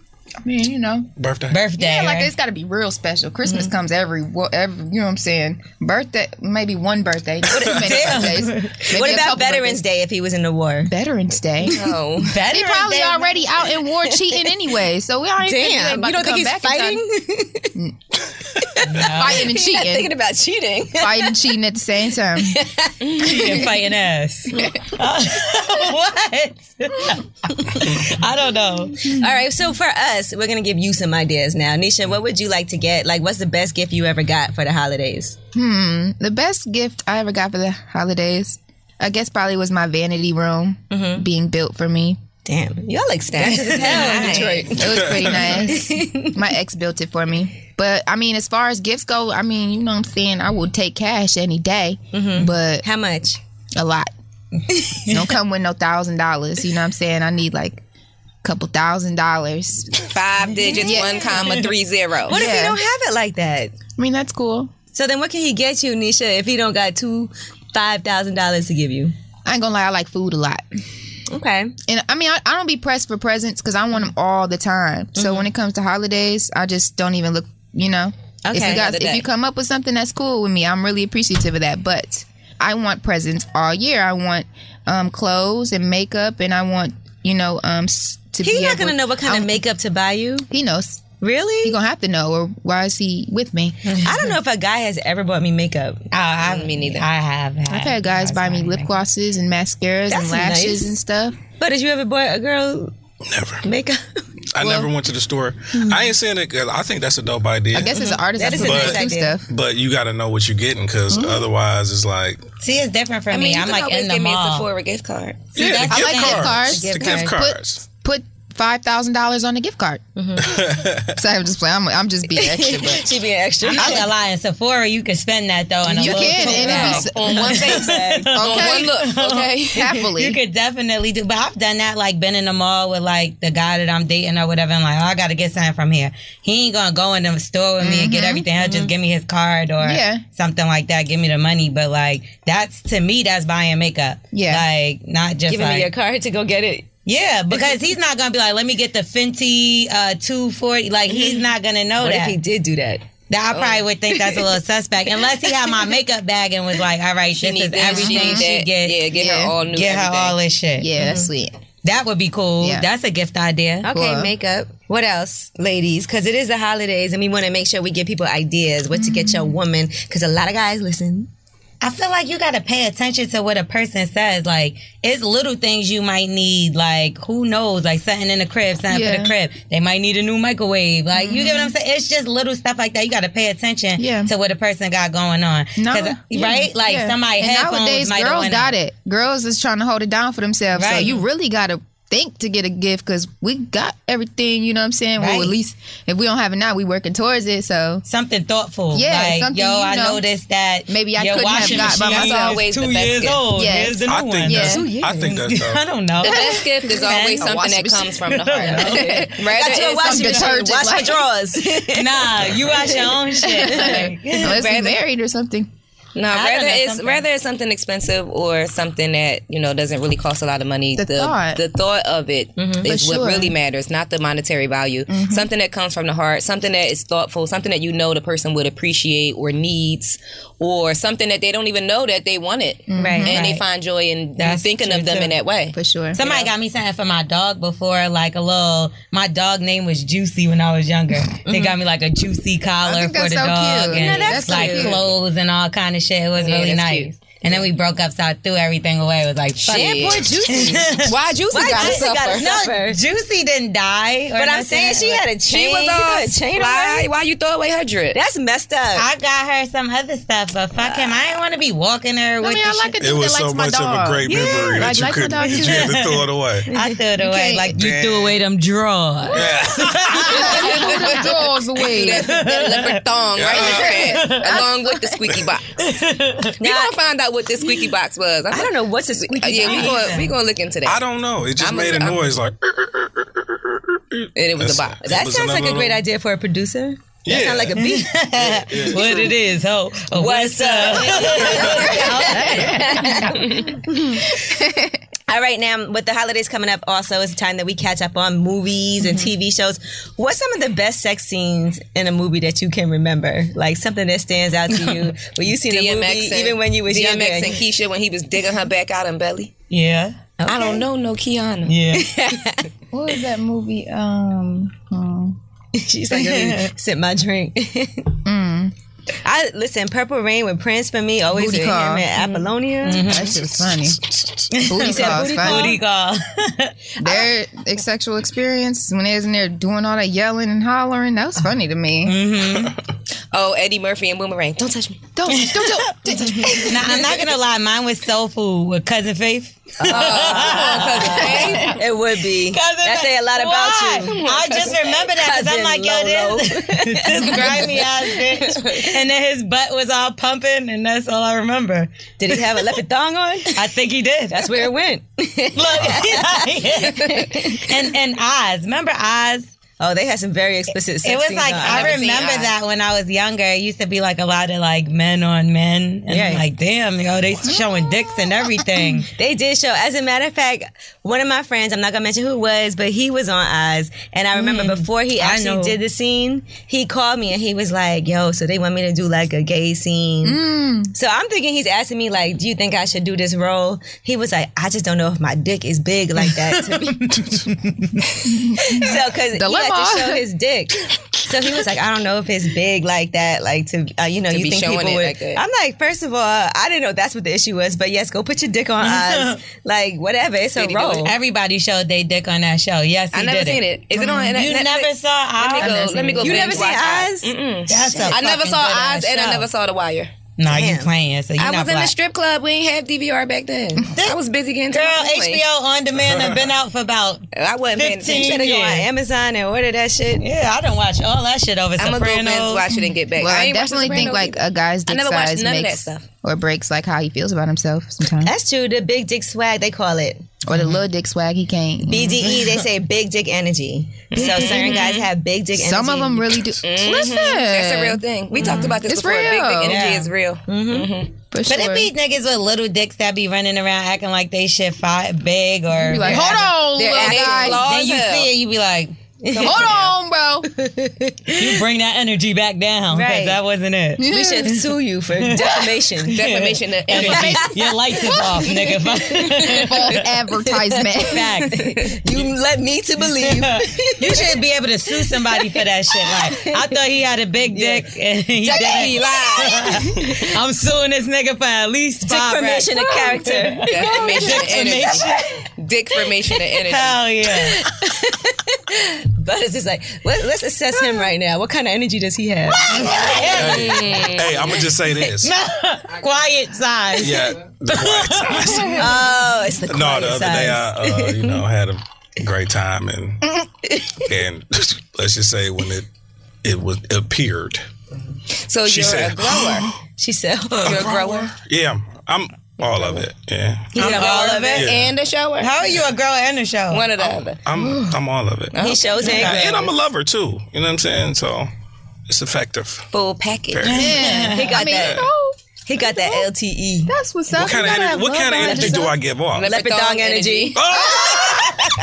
I mean, you know, Birthday. Birthday. yeah, like right? it's got to be real special. Christmas Mm-hmm. comes every, wo- every, you know what I'm saying? Birthday, maybe one birthday, not too many birthdays. Maybe What a about couple Veterans birthdays. Day if he was in the war? Veterans Day. No. He Veterans probably Day. already out in war cheating anyway, so we already think he ain't Damn, about you don't to come think he's back in time. fighting? fighting and He's not thinking cheating, about cheating. fighting and cheating at the same time. and fighting ass. what? I don't know. All right, so for us, we're gonna give you some ideas now. Nisha, what would you like to get? Like, what's the best gift you ever got for the holidays? The best gift I ever got for the holidays, I guess, probably was my vanity room Mm-hmm. being built for me. Damn, y'all expensive as hell in Detroit. It was pretty nice. My ex built it for me. But I mean, as far as gifts go, I mean, you know what I'm saying? I will take cash any day, Mm-hmm. but How much? a lot. Don't come with no thousand dollars. You know what I'm saying? I need like a couple thousand dollars. Five digits, one comma, three zero. What if Yeah. he don't have it like that? I mean, that's cool. So then, what can he get you, Nisha, if he don't got two five thousand dollars to give you? I ain't gonna lie, I like food a lot. Okay, and I mean, I, I don't be pressed for presents because I want them all the time. So Mm-hmm. when it comes to holidays, I just don't even look. You know, if Okay. you guys, Another if day. you come up with something that's cool with me, I'm really appreciative of that. But I want presents all year. I want um, clothes and makeup, and I want you know um, s- to he's be not able- gonna know what kind of makeup to buy you. He knows. He Really? gonna have to know, or why is he with me? I've I don't know if a guy has ever bought me makeup. Oh, I, me neither. I have. Had I've had guys buy me lip glosses and mascaras That's and lashes nice. and stuff. But did you ever buy a girl Never. makeup? I never went to the store. I ain't saying it. 'cause I think that's a dope idea. I guess as an artist, That I is put a my nice own idea. stuff. But you got to know what you're getting because otherwise it's like See, it's different for me. you I'm can like always in the give me a mall. Sephora gift card. yeah, the that's- I gift like gift cards, cards. the Gift gift cards. cards. Put five thousand dollars on a gift card. Mm-hmm. Sorry, I'm just playing. I'm, I'm just being extra. But she be an extra. I'm not gonna lie. In Sephora, you can spend that though. In a you little can, tote and bag. it'd be On one face. On one okay. look, okay? Happily, You could definitely do, but I've done that. Like been in the mall with like the guy that I'm dating or whatever. I'm like, oh, I gotta get something from here. He ain't gonna go in the store with me and Mm-hmm, get everything. He'll just give me his card or Yeah. something like that. Give me the money, but like that's to me, that's buying makeup. Yeah. like not just Giving like, me your card to go get it. yeah, because he's not gonna be like, let me get the Fenty uh, two forty. Like he's not gonna know Mm-hmm. What if that. he did do that? That Oh. I probably would think that's a little suspect unless he had my makeup bag and was like, all right, She this need is this, she everything need she, that. gets. Yeah, get Yeah. her all new. Get her everything. all this shit. yeah, that's Mm-hmm. sweet. That would be cool. Yeah. That's a gift idea. Okay, Cool. makeup. What else, ladies? Because it is the holidays, and we want to make sure we give people ideas what to get your woman. Because a lot of guys listen. I feel like you got to pay attention to what a person says. Like, it's little things you might need. Like, who knows? Like, something in the crib, something for Yeah. Mm-hmm. the crib. They might need a new microwave. Like, you get what I'm saying? It's just little stuff like that. You got to pay attention Yeah. to what a person got going on. No, 'Cause, uh, yeah, right? Like, yeah. somebody And headphones nowadays, might have girls went got out. it. Girls is trying to hold it down for themselves. So Right. you really gotta think to get a gift because we got everything. You know what I'm saying? Well, Right. at least if we don't have it now, we working towards it. So Something thoughtful. Yeah, like, something yo, you I know, noticed that maybe I your couldn't have washing got by machine myself. is Always the two best years gift. old. Yes. Here's the new I think one. Yeah. that's, I think that's I dope. don't know. The best gift is always something that comes from the heart. Okay. Rather That's your it's washing some machine. detergent, Wash my like- drawers. nah, you wash your own shit. Like, unless we married or something. No, don't rather know, it's something. rather it's something expensive or something that you know doesn't really cost a lot of money. The thought. the thought of it is For what sure. really matters, not the monetary value. Something that comes from the heart, something that is thoughtful, something that you know the person would appreciate or needs, or something that they don't even know that they want it, Right, and they Mm-hmm. right. find joy in That's thinking true, of them too. in that way. For sure. Somebody got me something for my dog before, like a little. My dog name was Juicy when I was younger. They got me like a juicy collar Mm-hmm. think for the that's so dog cute. and No, that's like cute. clothes and all kind of shit. It was Yeah, really that's nice. cute. And then we broke up, so I threw everything away. It was like, fuck Shit, it. boy, Juicy. Why Juicy gotta Juicy suffer? gotta No, Juicy didn't die. But I'm saying she had a chain. She was You got on a chain on fly. her? Why you throw away her drip? That's messed up. I got her some other stuff, but fuck him. I didn't want to be walking her with I mean, the I like shit. a dude It was that so likes my much of a dog. great memory Yeah, that I you like my couldn't, dog that you had to throw it away. I threw it away. can't- Like you Damn. threw away them drawers. Yeah. Put them drawers away. that, that leopard thong right in the crib, along with the squeaky box. we gonna find out what this squeaky box was. I'm I don't know what's a squeaky. yeah, we box. gonna we gonna look into that. I don't know. It just I'm a- made a I'm- noise like. and it was a That's- box. That That was sounds like another a great little- idea for a producer. Yeah. That sounds like a beat. what it is, ho. Oh, What's up? All right, now with the holidays coming up, also it's time that we catch up on movies Mm-hmm. and TV shows. What's some of the best sex scenes in a movie that you can remember? Like something that stands out to you when you seen a movie, even when you was DMX younger. and Keisha when he was digging her back out in belly. Yeah. I don't know no Kiana. Yeah. What was that movie? Um, hmm. She's like, "Let me sip my drink. Mm. I listen. Purple Rain with Prince for me always Booty hit him call. Mm-hmm. at Apollonia. that shit was funny. Booty call is funny. Booty call. Their ex- sexual experience when they was in there doing all that yelling and hollering, that was funny to me. Mm-hmm. Oh, Eddie Murphy and Boomerang. Don't touch me. Don't, don't, don't, don't touch me. now, I'm not gonna lie. Mine was soul food with cousin Faith. Oh, It would be. That say a lot Why? about you. I just remember that because I'm Cousin like, yo, Lolo. this, this grimy ass bitch. And then his butt was all pumping, and that's all I remember. Did he have a leopard thong on? I think he did. That's where it went. Look, and and Oz. Remember Oz? Oh, they had some very explicit. Sex It was scenes like on. I remember that when I was younger. It used to be like a lot of like men on men, and I'm Yeah. like, damn, yo, they showing dicks and everything. They did show. As a matter of fact, one of my friends, I'm not gonna mention who it was, but he was on Oz, and I remember Mm. before he actually know. did the scene, he called me and he was like, "Yo, so they want me to do like a gay scene." Mm. So I'm thinking he's asking me like, "Do you think I should do this role?" He was like, "I just don't know if my dick is big like that to me." so because he Dilemma. had to show his dick. So he was like, I don't know if it's big like that, like to uh, you know, you be think showing people it would. like that. I'm like, first of all, I didn't know that's what the issue was, but yes, go put your dick on Oz, like whatever, it's a Did he do role. it? Everybody showed they dick on that show. Yes, he I never did seen it. Is it on? You never saw Let Oz. me go. Let me go. You never binge seen watch Oz? Mm-mm. That's a I never fucking saw good-ass Oz and show. I never saw The Wire. Nah, you Damn. playing? So you I not was in black. the strip club. We ain't have DVR back then. I was busy getting to Girl, my plane. HBO on demand have been out for about. I wasn't paying 15 attention. Better go on Yeah. Amazon and order that shit. Yeah, I don't watch all that shit over I'm gonna go Sopranos. binge watch it and get back. Well, I, ain't watched definitely think Sopranos like either. a guy's dick never watched size none of that makes stuff. or breaks like how he feels about himself sometimes, That's true. The big dick swag they call it or the little dick swag he can't. E BDE. They say big dick energy. So certain guys have big dick energy. Mm. Some of them really do. Listen, Mm-hmm. That's a real thing. We talked about this uh, It's before. Big real. dick energy Yeah. is real. for sure. But it be niggas with little dicks that be running around acting like they shit five, big or. Be like, hold on, They're little acting guy. flawed. then you as hell. see it, you be like, Hold on, bro. you bring that energy back down. 'cause Right. that wasn't it. We should sue you for defamation. Defamation of Energy. information. Your lights is off, nigga. Fuck. False advertisement. Facts. you led me to believe. You should be able to sue somebody for that shit. Like, I thought he had a big dick and He he didn't. lied. I'm suing this nigga for at least five racks. Defamation of character. Defamation of energy. Defamation. Dick formation of energy. Hell yeah. But it's just like, let, let's assess him right now. What kind of energy does he have? hey, I'm gonna just say this. Quiet side. Yeah, the quiet size. Oh, it's the No, quiet the other size. day I, uh, you know, had a great time, and and let's just say when it it was appeared, So She you're said- a grower. she said, You're a grower. yeah, I'm all of it, yeah, I'm all of it. Yeah. And a shower. How are you a girl and a show? One or the other. I'm I'm all of it, he shows her. and I'm a lover too. You know what I'm saying? So it's effective. Full package. Yeah. He got I mean, that. you know, He got that LTE. that's what's up. What kind You of gotta energy, have what love kind of behind energy do yourself. I give off? Leopard dong energy. Oh!